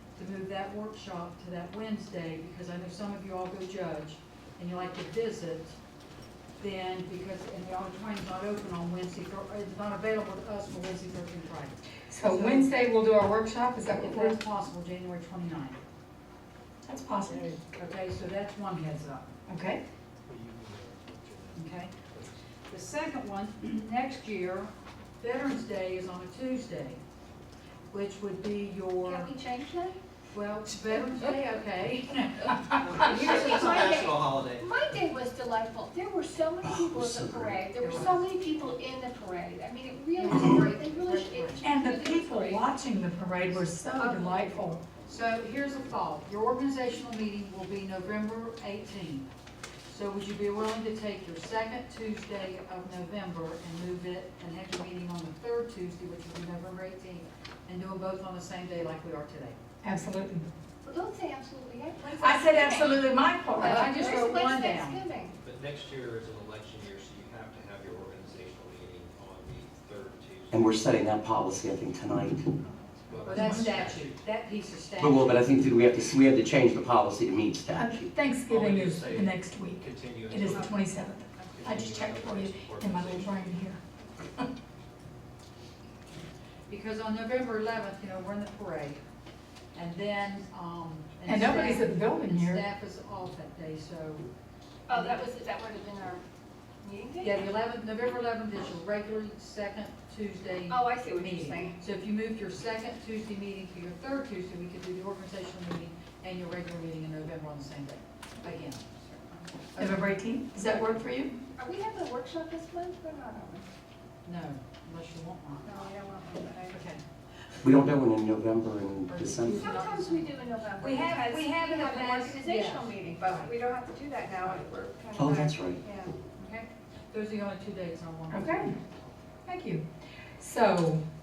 to move that workshop to that Wednesday, because I know some of you all go judge and you like to visit, then because, and the auditorium's not open on Wednesday, Thur- it's not available to us for Wednesday, Thursday, and Friday. So Wednesday, we'll do our workshop, is that what If we're, that's possible, January 29th. that's possible, Okay, so that's one heads up, okay? okay? The second one, next year, Veterans Day is on a Tuesday, which would be your, Can we change that? well, Veterans Day, okay. Here's the It's a Monday. national holiday. My day was delightful. There were so Oh, many people at the parade. There were so many people in the parade. I mean, it really was great. They really should. it should And be the a people parade. watching the parade were so delightful. So here's a thought, your organizational meeting will be November eighteenth. So would you be willing to take your second Tuesday of November and move it, and have your meeting on the third Tuesday, which would be November eighteenth, and do them both on the same day like we are today? Absolutely. Well, Don't say absolutely. yet. When's I said Thanksgiving? absolutely my Uh, part. I just Where's- wrote when's one down. Thanksgiving? But next year is an election year, so you have to have your organizational meeting on the third Tuesday. And we're setting that policy, I think, tonight. Well, But that's statute, that piece of statute. But well, but I think that we have to, we have to change the policy to meet statute. Thanksgiving is the next week. Continue. It is the until- twenty-seventh. I just checked for you in my little brain here. Because on November eleventh, you know, we're in the parade, and then, um. And nobody's staff- at the building And here. staff is off that day, so, Oh, that was, that would have been our meeting yeah, day? the eleventh, November eleventh is your regular second Tuesday Oh, I see what you're meeting. saying. So if you moved your second Tuesday meeting to your third Tuesday, we could do the organizational meeting and your regular meeting in November on the same day, again. November eighteenth, does that work for you? Are we having a workshop this month or not? are we? No, unless you want one. No, I don't want one, but I. Okay. We don't do one in November and December. Sometimes we do in November. We have- because we have in the an past, Organizational yes. meeting, but we don't have to do that now. We're kind of Oh, back- that's right. Yeah. Okay, those are the only two dates I want. Okay, thank you. So,